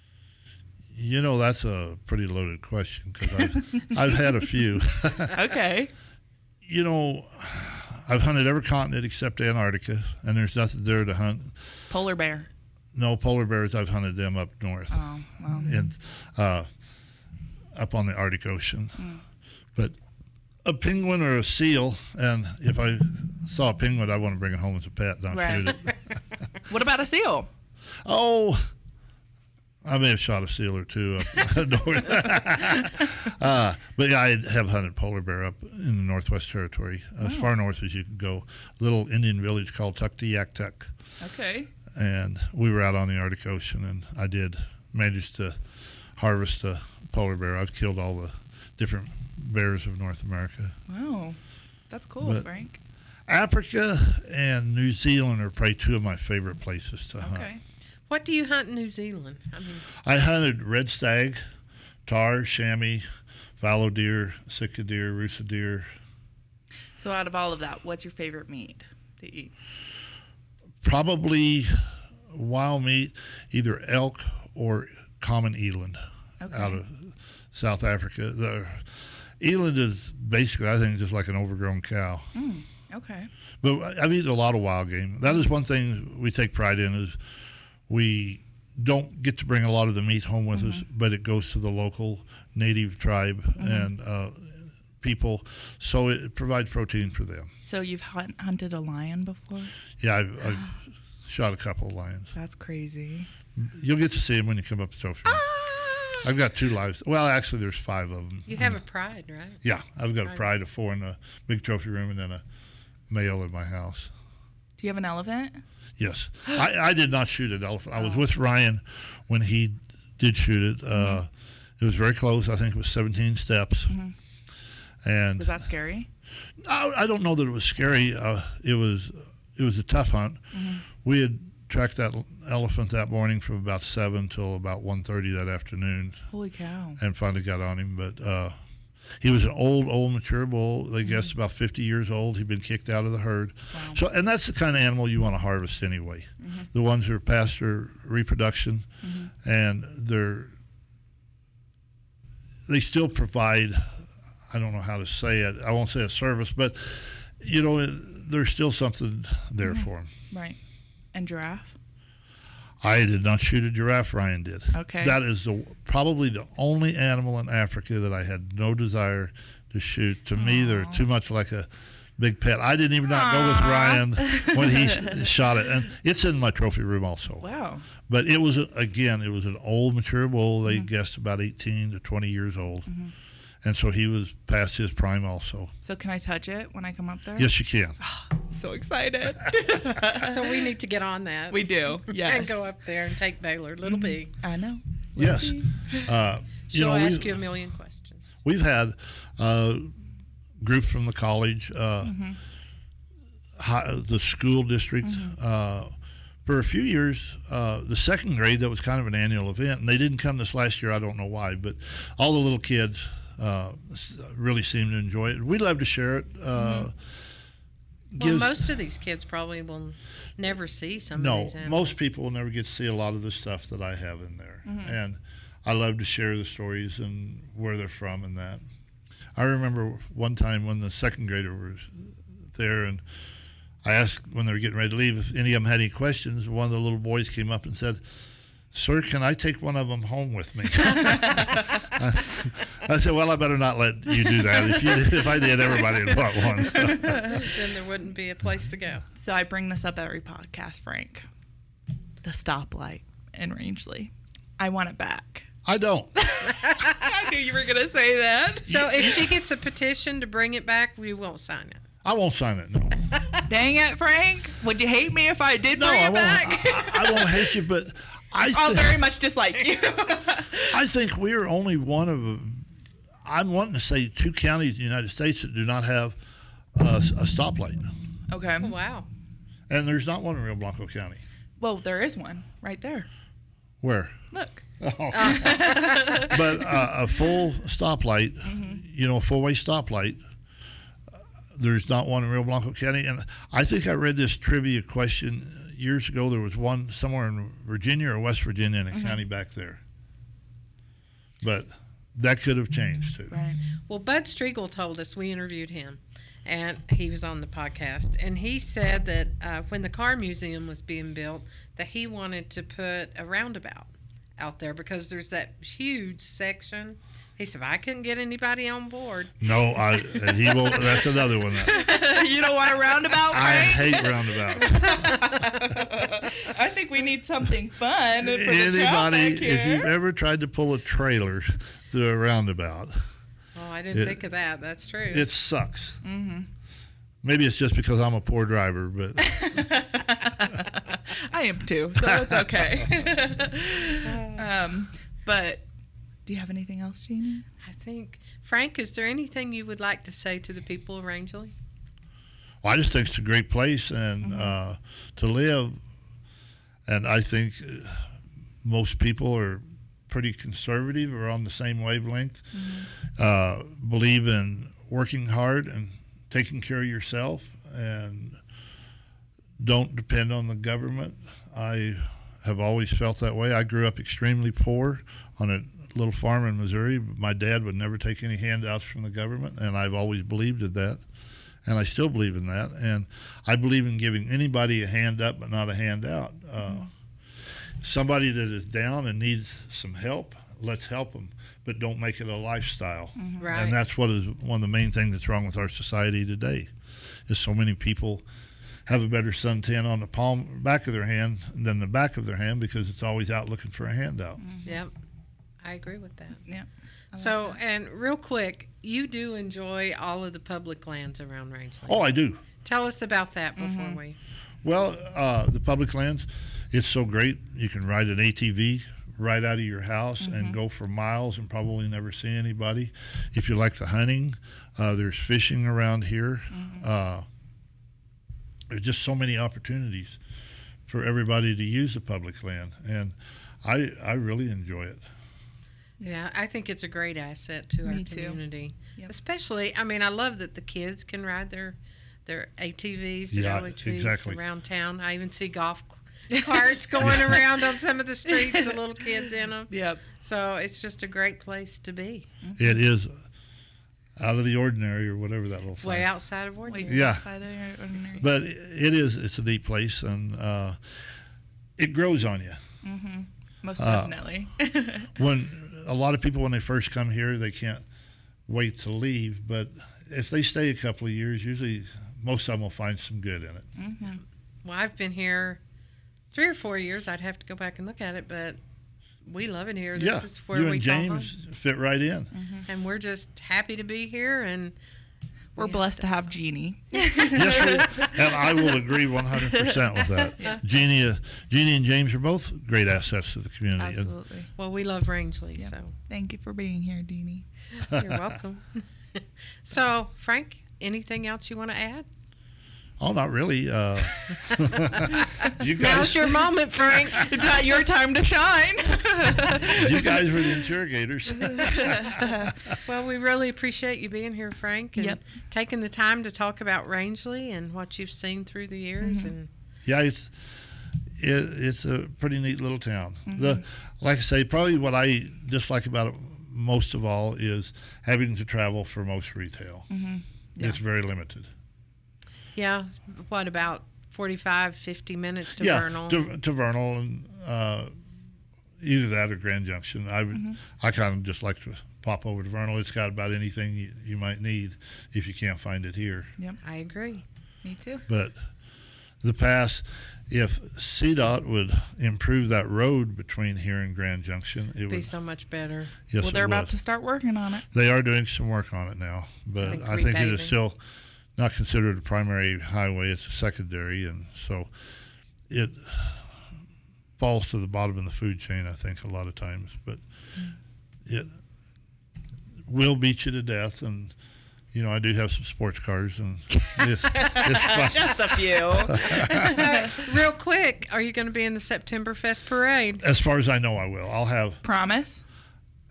You know, that's a pretty loaded question because I've, I've had a few. Okay. you know, I've hunted every continent except Antarctica, and there's nothing there to hunt. Polar bear. No polar bears. I've hunted them up north Oh, well. and uh, up on the Arctic Ocean. Hmm. But a penguin or a seal, and if I saw a penguin, I want to bring it home as a pet, not Right. shoot it. What about a seal? Oh, I may have shot a seal or two up north. uh, but yeah, I have hunted polar bear up in the Northwest Territory, as far north as you can go. Little Indian village called Tuktoyaktuk, Okay. and we were out on the Arctic Ocean, and I did manage to harvest a polar bear. I've killed all the different bears of North America. Wow. That's cool, But- Frank. Africa and New Zealand are probably two of my favorite places to hunt. Okay. What do you hunt in New Zealand? I mean, I hunted red stag, tar, chamois, fallow deer, sitka deer, rooster deer. So out of all of that, what's your favorite meat to eat? Probably wild meat, either elk or common eland Okay. out of South Africa. The eland is basically, I think, just like an overgrown cow. okay. But I- I've eaten a lot of wild game. That is one thing we take pride in is we don't get to bring a lot of the meat home with us, Mm-hmm. but it goes to the local native tribe and uh, people, so it provides protein for them. So you've hunt- hunted a lion before? Yeah, I've, I've shot a couple of lions. That's crazy. You'll get to see them when you come up to Topher. Ah! I've got two lives. Well, actually, there's five of them. you have a pride, right? Yeah, I've got a pride of four in a big trophy room and then a male in my house. Do you have an elephant? Yes, I, I did not shoot an elephant. I was with Ryan when he did shoot it. Uh, It was very close. I think it was 17 steps. And Mm-hmm. Was that scary? I, I don't know that it was scary. Uh, it was it was a tough hunt. Mm-hmm. We had tracked that l- elephant that morning from about seven till about 1.30 that afternoon, Holy cow. and finally got on him. But uh, he was an old, old mature bull. They guessed about 50 years old. He'd been kicked out of the herd. So, and that's the kind of animal you want to harvest anyway. The ones that are past their reproduction, and they're they still provide. I don't know how to say it. I won't say a service, but you know, there's still something there for 'em. for them. Right. And giraffe? I did not shoot a giraffe. Ryan did. Okay. That is the probably the only animal in Africa that I had no desire to shoot. To me, they're too much like a big pet. I didn't even not go with Ryan when he sh- shot it, and it's in my trophy room also. Wow. But it was again, it was an old mature bull. They guessed about eighteen to twenty years old, and so he was past his prime also. So can I touch it when I come up there? Yes, you can. I'm so excited. So we Mm-hmm. need to get on that. we do. Yes. And go up there and take Baylor, little bee. I know. Yes. Uh, you She'll know, we- ask you a million questions. We've had uh, groups from the college, uh, Mm-hmm. hi- the school district. Mm-hmm. Uh, for a few years, uh, the second grade, that was kind of an annual event, and they didn't come this last year. I don't know why, but all the little kids uh, s- really seemed to enjoy it. We love to share it. Uh, Mm-hmm. Well, gives- most of these kids probably will never see some of no, these animals. Mm-hmm. most people will never get to see a lot of the stuff that I have in there. And I love to share the stories and where they're from and that. I remember one time when the second grader was there and I asked when they were getting ready to leave if any of them had any questions. One of the little boys came up and said, Sir, can I take one of them home with me? I said, Well, I better not let you do that. If, you, if I did, everybody would want one. Then there wouldn't be a place to go. So I bring this up every podcast, Frank. The stoplight in Rangeley. I want it back. I don't. I knew you were gonna say that. So if she gets a petition to bring it back, we won't sign it. I won't sign it. No. Dang it, Frank! Would you hate me if I did No, bring I it won't. back? I, I won't hate you, but I I'll thi- very much dislike you. I think we are only one of. I'm wanting to say two counties in the United States that do not have uh, a stoplight, okay. Oh, Wow. and there's not one in Rio Blanco County. Well, there is one right there. Where? Look. Oh. but uh, a full stoplight, Mm-hmm. you know, a four-way stoplight. uh, There's not one in Rio Blanco County, and I think I read this trivia question years ago. There was one somewhere in Virginia or West Virginia in a Mm-hmm. county back there, but that could have changed too. Right. Well, Bud Striegel told us we interviewed him, and he was on the podcast, and he said that uh, when the car museum was being built, that he wanted to put a roundabout out there because there's that huge section. He said I couldn't get anybody on board. No, I and he will. That's another one. that- you don't want a roundabout, I right? hate roundabouts. I think we need something fun. For the traffic Anybody, here. if you've ever tried to pull a trailer through a roundabout, Oh, I didn't It- think of that. That's true. it sucks. Maybe it's just because I'm a poor driver, but Mm-hmm. I am too, so it's okay. um, but do you have anything else, Jeannie? I think Frank, is there anything you would like to say to the people of Rangeley? Well, I just think it's a great place and uh, to live. And I think uh, most people are pretty conservative or on the same wavelength. Uh, believe in working hard and taking care of yourself and don't depend on the government. I have always felt that way. I grew up extremely poor on a little farm in Missouri. My dad would never take any handouts from the government, and I've always believed in that and I still believe in that. And I believe in giving anybody a hand up, but not a handout. Uh, Somebody that is down and needs some help, let's help them, but don't make it a lifestyle. Mm-hmm. Mm-hmm. Right. And that's what is one of the main things that's wrong with our society today, is so many people have a better suntan on the palm back of their hand than the back of their hand because it's always out looking for a handout. Yep. I agree with that. Yeah. So, and real quick, you do enjoy all of the public lands around Rangeley. Oh, I do. Tell us about that Mm-hmm. before we. Well, uh, the public lands, it's so great. You can ride an ATV right out of your house and go for miles and probably never see anybody. If you like the hunting, uh, there's fishing around here. Uh, there's just so many opportunities for everybody to use the public land, and I I really enjoy it. Yeah, I think it's a great asset to our Me too. community. Yep. Especially, I mean, I love that the kids can ride their their ATVs, their Yeah, yeah, trees exactly. around town. I even see golf c- carts going around on some of the streets, the little kids in them. Yep. So it's just a great place to be, It is out of the ordinary or whatever that little thing. way outside of ordinary. Yeah. Outside of your ordinary. But it is it's a neat place, and uh, it grows on you. mm-hmm. Most uh, definitely. when a lot of people when they first come here they can't wait to leave but if they stay a couple of years usually most of them will find some good in it Mm-hmm. Well, I've been here three or four years. I'd have to go back and look at it, but we love it here. This yeah is where you we and call james fit right in home, and we're just happy to be here. And We're blessed to have Jeannie. yes we- and i will agree 100% with that jeannie, uh, jeannie and james are both great assets to the community and Absolutely. well, we love Rangeley, Yep. so Thank you for being here, Jeannie. you're welcome. so, Frank, anything else you want to add? oh not really uh, you Now's guys your moment, Frank. It's not your time to shine. you guys were the interrogators well, we really appreciate you being here, Frank, and Yep. taking the time to talk about Rangeley and what you've seen through the years. And Yeah, it's it, it's a pretty neat little town. The Mm-hmm. like I say, probably what I dislike about it most of all is having to travel for most retail. Mm-hmm. It's very limited. yeah, what about 45, 50 minutes to yeah, Vernal? to, to Vernal and uh, either that or Grand Junction. I Mm-hmm. would, I kind of just like to pop over to Vernal. It's got about anything you, you might need if you can't find it here. I agree. Me too. but the pass if CDOT would improve that road between here and Grand Junction, it be would. so much better. Yes, well, they're it about would. to start working on it. They are doing some work on it now, but Like I think it is repaving. still not considered a primary highway. It's a secondary, and so it falls to the bottom of the food chain. I think a lot of times, but Hmm. it will beat you to death. And you know, I do have some sports cars, and it's, it's fun. Just a few. Real quick, are you going to be in the September Fest parade? As far as I know, I will. I'll have. Promise.